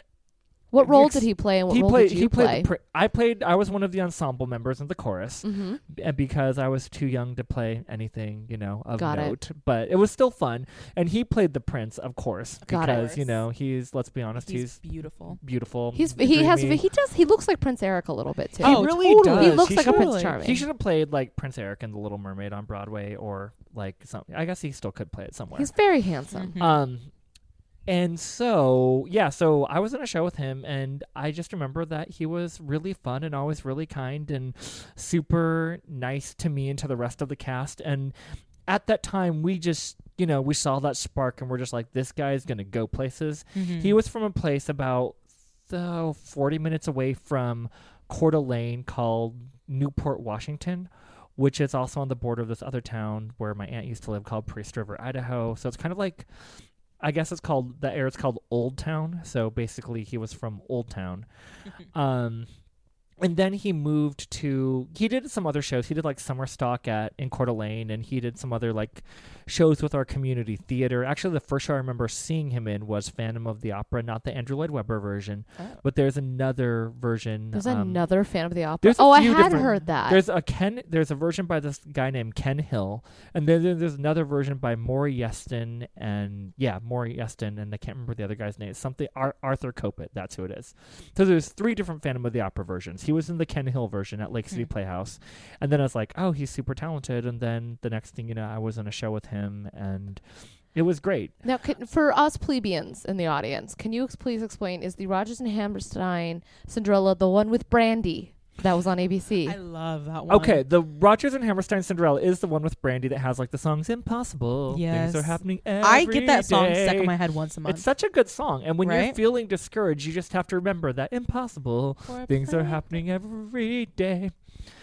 What role Ex- did he play and what he role played did you he play? played the pr- I played I was one of the ensemble members in the chorus mm-hmm. uh, because I was too young to play anything, you know, of Got it. note. But it was still fun, and he played the prince, of course, Got it. because you know he's let's be honest, he's, He's beautiful. beautiful. He's he has dreamy. he does he looks like Prince Eric a little bit too. He Oh, really totally. does. he looks He like a should- Prince totally. Charming. He should have played like Prince Eric in The Little Mermaid on Broadway, or like something. I guess he still could play it somewhere. He's very handsome. Um, and so yeah, so I was in a show with him, and I just remember that he was really fun and always really kind and super nice to me and to the rest of the cast. And at that time, we just you know we saw that spark, and we're just like, this guy is gonna go places. Mm-hmm. He was from a place about so 40 minutes away from Coeur d'Alene called Newport, Washington, which is also on the border of this other town where my aunt used to live called Priest River, Idaho. So it's kind of like, I guess it's called, the area is called Old Town. So basically, he was from Old Town. um, and then he moved to he did some other shows. He did like summer stock at in Coeur d'Alene and he did some other like shows with our community theater. Actually the first show I remember seeing him in was Phantom of the Opera, not the Andrew Lloyd Webber version. But there's another version. Oh. There's um, another fan of the opera. there's a Oh, I few had different- heard that. There's a Ken there's a version by this guy named Ken Hill. And then there- there's another version by Maury Yeston and yeah, Maury Yeston and I can't remember the other guy's name. It's something Ar- Arthur Copet, that's who it is. So there's three different Phantom of the Opera versions. He was in the Ken Hill version at Lake City Hmm. Playhouse, and then I was like, oh, he's super talented. And then the next thing you know, I was on a show with him, and it was great. Now, can, for us plebeians in the audience, can you ex- please explain? Is the Rogers and Hammerstein Cinderella the one with Brandy that was on ABC? I love that one. Okay, the Rogers and Hammerstein Cinderella is the one with Brandy that has like the songs "Impossible," Yes. things are happening. I get that every song stuck day." in my head once a month. It's such a good song, and when you're Right? feeling discouraged, you just have to remember that impossible Or things are play- happening every day.